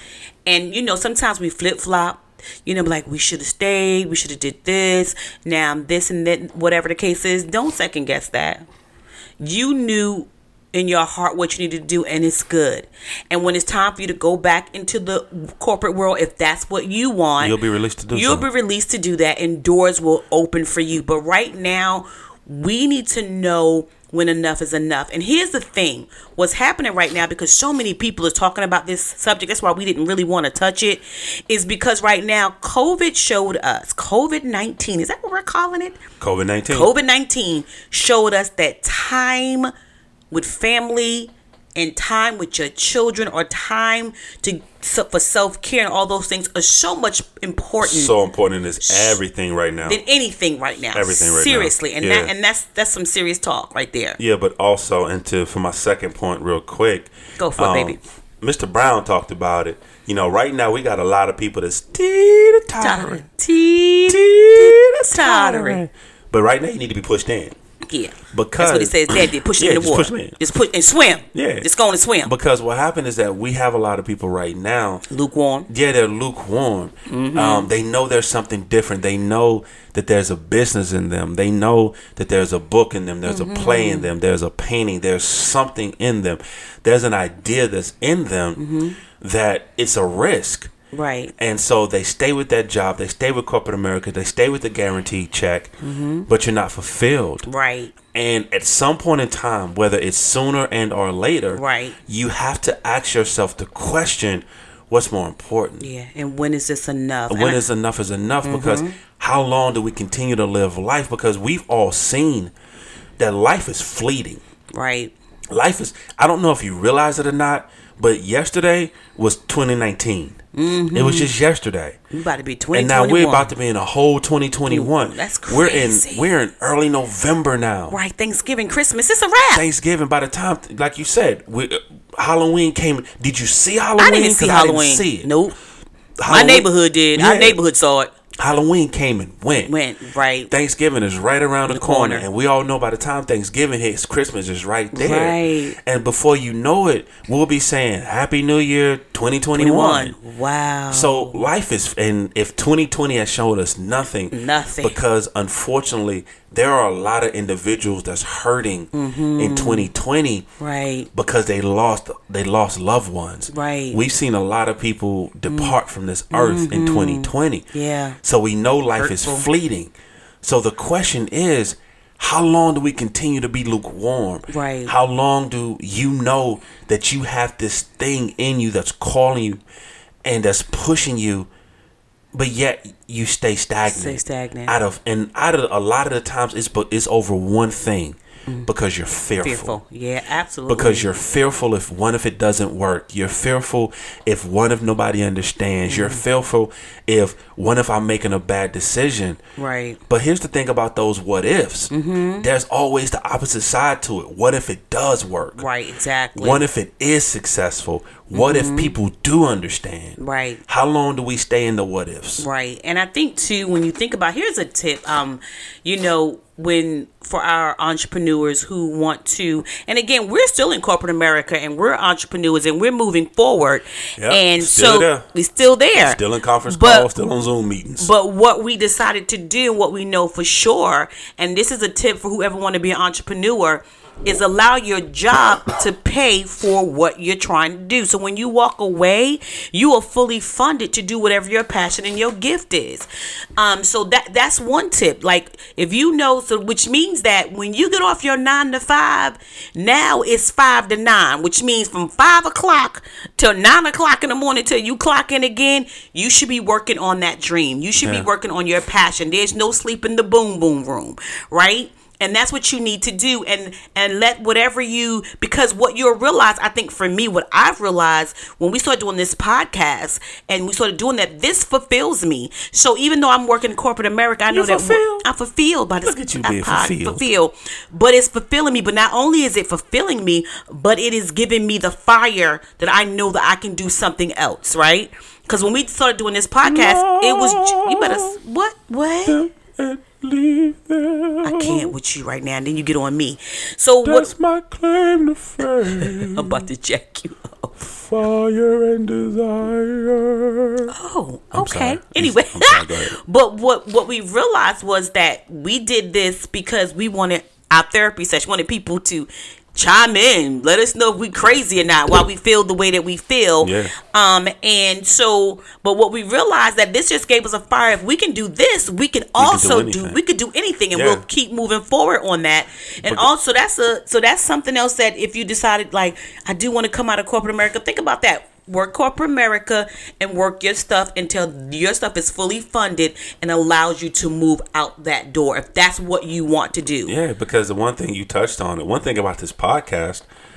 and you know sometimes we flip flop. You know, like we should have stayed, we should have did this. Now this and that, whatever the case is. Don't second guess that. You knew in your heart what you need to do, and it's good. And when it's time for you to go back into the corporate world, if that's what you want, you'll be released to do. You'll so. be released to do that, and doors will open for you. But right now, we need to know when enough is enough. And here's the thing what's happening right now, because so many people are talking about this subject, that's why we didn't really want to touch it, is because right now COVID showed us, COVID 19, is that what we're calling it? COVID 19. COVID 19 showed us that time with family and time with your children or time to for self care and all those things are so much important. So important is everything right now. Than anything right now. Everything right Seriously, now. and yeah. that and that's that's some serious talk right there. Yeah, but also and to for my second point, real quick. Go for um, it, baby. Mr. Brown talked about it. You know, right now we got a lot of people that's teeter tottering, teeter tottering. But right now you need to be pushed in. Yeah. Because that's what he says, Dad did push yeah, in the just water. Push in. Just put and swim. Yeah. Just go and swim. Because what happened is that we have a lot of people right now lukewarm. Yeah, they're lukewarm. Mm-hmm. Um, they know there's something different. They know that there's a business in them. They know that there's a book in them. There's mm-hmm. a play in them. There's a painting. There's something in them. There's an idea that's in them mm-hmm. that it's a risk. Right. And so they stay with that job, they stay with corporate America, they stay with the guaranteed check, mm-hmm. but you're not fulfilled. Right. And at some point in time, whether it's sooner and or later, right, you have to ask yourself the question, what's more important? Yeah, and when is this enough? When I, is enough is enough mm-hmm. because how long do we continue to live life because we've all seen that life is fleeting. Right. Life is I don't know if you realize it or not, but yesterday was 2019. Mm-hmm. It was just yesterday. We about to be twenty, and now we're about to be in a whole twenty twenty one. That's crazy. We're in we're in early November now. Right, Thanksgiving, Christmas, it's a wrap. Thanksgiving. By the time, like you said, we, uh, Halloween came. Did you see Halloween? I didn't see Halloween. Didn't see it. Nope. Halloween, My neighborhood did. Yeah. Our neighborhood saw it. Halloween came and went. Went right. Thanksgiving is right around the, the corner, corner, and we all know by the time Thanksgiving hits, Christmas is right there. Right. And before you know it, we'll be saying Happy New Year 2021. 21. Wow. So life is, and if 2020 has shown us nothing, nothing, because unfortunately there are a lot of individuals that's hurting mm-hmm. in 2020, right? Because they lost they lost loved ones, right? We've seen a lot of people depart mm-hmm. from this earth mm-hmm. in 2020, yeah. So we know life Hurtful. is fleeting. So the question is, how long do we continue to be lukewarm? Right. How long do you know that you have this thing in you that's calling you and that's pushing you, but yet you stay stagnant? Stay stagnant. Out of and out of a lot of the times, it's but it's over one thing. Mm. Because you're fearful. fearful. Yeah, absolutely. Because you're fearful if one if it doesn't work. You're fearful if one if nobody understands. Mm. You're fearful if one if I'm making a bad decision. Right. But here's the thing about those what ifs. Mm-hmm. There's always the opposite side to it. What if it does work? Right, exactly. What if it is successful? What mm-hmm. if people do understand? Right. How long do we stay in the what ifs? Right. And I think too when you think about here's a tip um you know when for our entrepreneurs who want to and again we're still in corporate america and we're entrepreneurs and we're moving forward yep, and so there. we're still there still in conference but, calls still on zoom meetings but what we decided to do what we know for sure and this is a tip for whoever want to be an entrepreneur is allow your job to pay for what you're trying to do. So when you walk away, you are fully funded to do whatever your passion and your gift is. Um, so that that's one tip. Like if you know, so which means that when you get off your nine to five, now it's five to nine, which means from five o'clock till nine o'clock in the morning till you clock in again, you should be working on that dream. You should Yeah. be working on your passion. There's no sleep in the boom boom room, right? and that's what you need to do and and let whatever you because what you'll realize i think for me what i've realized when we started doing this podcast and we started doing that this fulfills me so even though i'm working in corporate america i know that wo- fulfilled? i'm fulfilled by this Look at you by being pod- fulfilled. fulfilled but it's fulfilling me but not only is it fulfilling me but it is giving me the fire that i know that i can do something else right because when we started doing this podcast it was you better s- what what And leave them. I can't with you right now. And then you get on me. So That's my claim to fame. what? I'm about to jack you up. Fire and desire. Oh, okay. sorry. Anyway, I'm sorry, go ahead. but what what we realized was that we did this because we wanted our therapy session, wanted people to chime in, let us know if we crazy or not, why we feel the way that we feel. Yeah. Um, and so, but what we realized that this just gave us a fire. If we can do this, we can also do, anything. we could do anything, and Yeah. we'll keep moving forward on that. And But- also, that's a so that's something else that if you decided like I do want to come out of corporate America, think about that. Work corporate America and work your stuff until your stuff is fully funded and allows you to move out that door if that's what you want to do. Yeah, because the one thing you touched on, the one thing about this podcast,